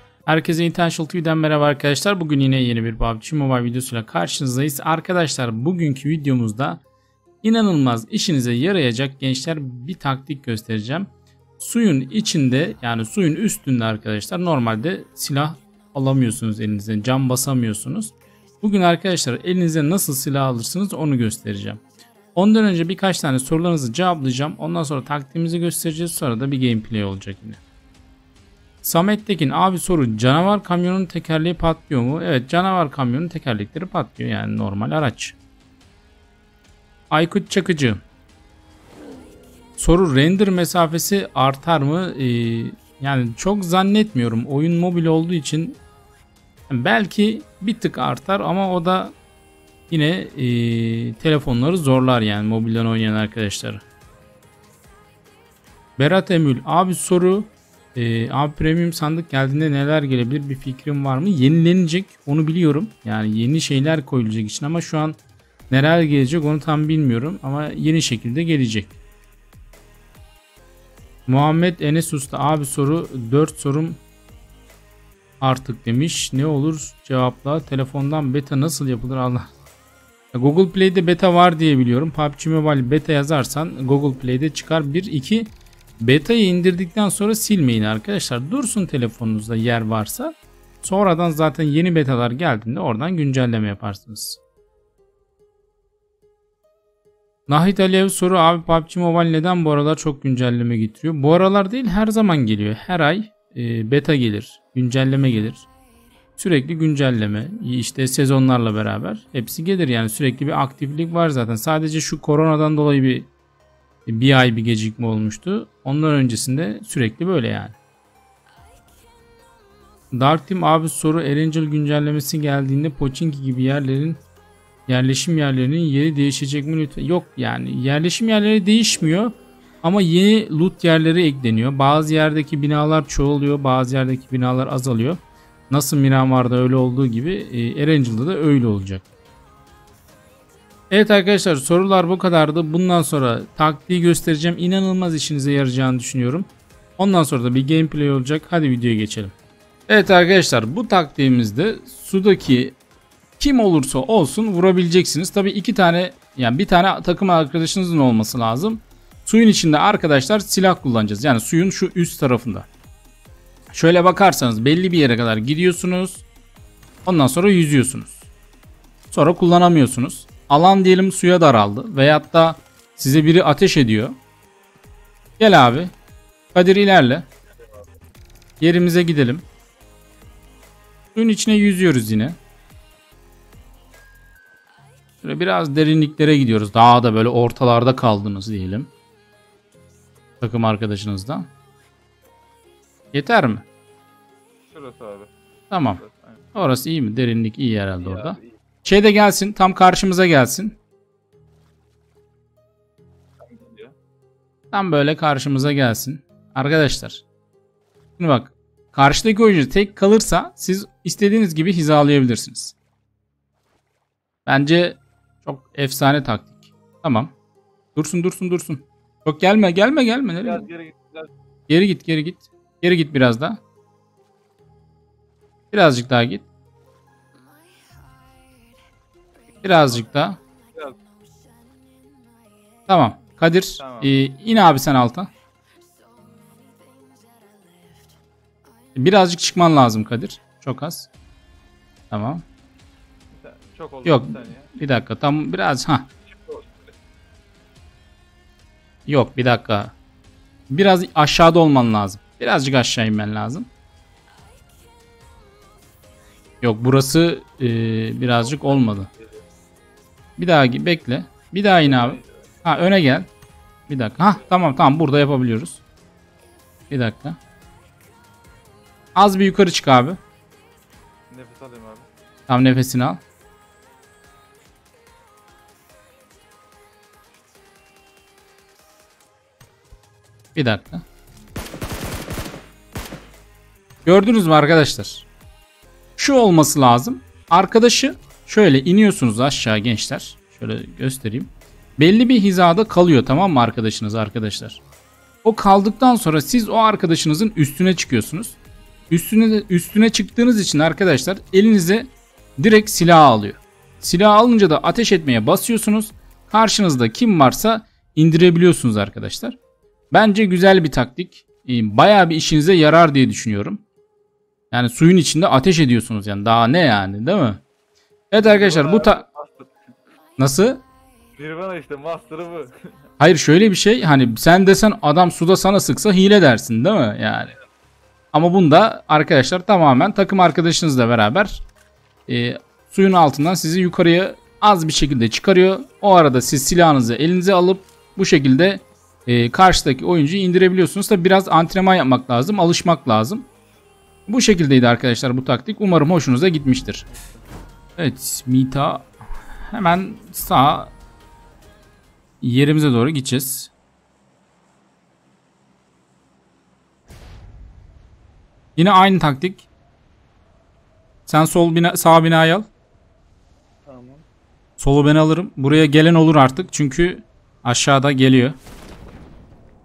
Herkese International TV'den merhaba arkadaşlar. Bugün yine yeni bir PUBG Mobile videosuyla karşınızdayız. Arkadaşlar bugünkü videomuzda inanılmaz işinize yarayacak gençler bir taktik göstereceğim. Suyun içinde yani suyun üstünde arkadaşlar normalde silah alamıyorsunuz elinize. Cam basamıyorsunuz. Bugün arkadaşlar elinize nasıl silah alırsınız onu göstereceğim. Ondan önce birkaç tane sorularınızı cevaplayacağım. Ondan sonra taktiğimizi göstereceğiz. Sonra da bir gameplay olacak yine. Samet Tekin abi soru canavar kamyonun tekerleği patlıyor mu? Evet canavar kamyonun tekerlekleri patlıyor yani normal araç. Aykut Çakıcı Soru render mesafesi artar mı? Ee, yani çok zannetmiyorum. Oyun mobil olduğu için belki bir tık artar ama o da yine e, telefonları zorlar yani mobilden oynayan arkadaşlar. Berat Emül abi soru e, abi premium sandık geldiğinde neler gelebilir bir fikrim var mı? Yenilenecek onu biliyorum. Yani yeni şeyler koyulacak için ama şu an neler gelecek onu tam bilmiyorum ama yeni şekilde gelecek. Muhammed Enes Usta abi soru 4 sorum artık demiş. Ne olur cevapla. Telefondan beta nasıl yapılır Allah. Google Play'de beta var diye biliyorum. PUBG Mobile beta yazarsan Google Play'de çıkar. 1 2 beta'yı indirdikten sonra silmeyin arkadaşlar. Dursun telefonunuzda yer varsa. Sonradan zaten yeni betalar geldiğinde oradan güncelleme yaparsınız. Nahit Alev soru abi PUBG Mobile neden bu aralar çok güncelleme getiriyor? Bu aralar değil her zaman geliyor. Her ay e, beta gelir, güncelleme gelir. Sürekli güncelleme, işte sezonlarla beraber hepsi gelir yani sürekli bir aktiflik var zaten. Sadece şu koronadan dolayı bir bir ay bir gecikme olmuştu. Ondan öncesinde sürekli böyle yani. Dark Team abi soru Erangel güncellemesi geldiğinde Pochinki gibi yerlerin yerleşim yerlerinin yeri değişecek mi lütfen? Yok yani yerleşim yerleri değişmiyor. Ama yeni loot yerleri ekleniyor. Bazı yerdeki binalar çoğalıyor. Bazı yerdeki binalar azalıyor. Nasıl Miramar'da öyle olduğu gibi e, Erangel'da da öyle olacak. Evet arkadaşlar sorular bu kadardı. Bundan sonra taktiği göstereceğim. İnanılmaz işinize yarayacağını düşünüyorum. Ondan sonra da bir gameplay olacak. Hadi videoya geçelim. Evet arkadaşlar bu taktiğimizde sudaki kim olursa olsun vurabileceksiniz. Tabi iki tane yani bir tane takım arkadaşınızın olması lazım. Suyun içinde arkadaşlar silah kullanacağız. Yani suyun şu üst tarafında. Şöyle bakarsanız belli bir yere kadar gidiyorsunuz. Ondan sonra yüzüyorsunuz. Sonra kullanamıyorsunuz. Alan diyelim suya daraldı. Veyahut da size biri ateş ediyor. Gel abi. Kadir ilerle. Yerimize gidelim. Suyun içine yüzüyoruz yine. Şöyle biraz derinliklere gidiyoruz. Daha da böyle ortalarda kaldınız diyelim. Takım arkadaşınızdan. Yeter mi? Şurası abi. Tamam. Şurası, aynen. Orası iyi mi? Derinlik iyi herhalde İyi orada. abi, iyi. Şey de gelsin. Tam karşımıza gelsin. Tam böyle karşımıza gelsin. Arkadaşlar. Şimdi bak. Karşıdaki oyuncu tek kalırsa siz istediğiniz gibi hizalayabilirsiniz. Bence çok efsane taktik. Tamam. Dursun dursun dursun. Çok gelme gelme gelme. Nereye? Biraz geri git. Biraz Geri git geri git. Geri git biraz daha. Birazcık daha git. Birazcık daha. biraz. Tamam. Kadir Tamam. e, in abi sen alta. Birazcık çıkman lazım Kadir. Çok az. Tamam. Çok oldu. Yok. Bir. Bir dakika. Tam biraz ha. Yok bir dakika. Biraz aşağıda olman lazım. Birazcık aşağı inmen lazım. Yok burası e, birazcık olmadı. Bir daha bekle. Bir daha in abi. Ha öne gel. Bir dakika. Ha tamam tamam burada yapabiliyoruz. Bir dakika. Az bir yukarı çık abi. Nefes alayım abi. Tam nefesini al. Bir dakika. Gördünüz mü arkadaşlar? Şu olması lazım. Arkadaşı şöyle iniyorsunuz aşağı gençler. Şöyle göstereyim. Belli bir hizada kalıyor tamam mı arkadaşınız arkadaşlar? O kaldıktan sonra siz o arkadaşınızın üstüne çıkıyorsunuz. Üstüne üstüne çıktığınız için arkadaşlar elinize direkt silah alıyor. Silah alınca da ateş etmeye basıyorsunuz. Karşınızda kim varsa indirebiliyorsunuz arkadaşlar. Bence güzel bir taktik. Ee, Bayağı bir işinize yarar diye düşünüyorum. Yani suyun içinde ateş ediyorsunuz yani daha ne yani değil mi? Evet arkadaşlar bu ta nasıl? Bir bana işte master'ı bu. Hayır şöyle bir şey hani sen desen adam suda sana sıksa hile dersin değil mi yani? Ama bunda arkadaşlar tamamen takım arkadaşınızla beraber e, suyun altından sizi yukarıya az bir şekilde çıkarıyor. O arada siz silahınızı elinize alıp bu şekilde e, karşıdaki oyuncuyu indirebiliyorsunuz. Tabi biraz antrenman yapmak lazım, alışmak lazım. Bu şekildeydi arkadaşlar bu taktik. Umarım hoşunuza gitmiştir. Evet Mita hemen sağ yerimize doğru gideceğiz. Yine aynı taktik. Sen sol bina, sağ binayı al. Tamam. Solu ben alırım. Buraya gelen olur artık. Çünkü aşağıda geliyor.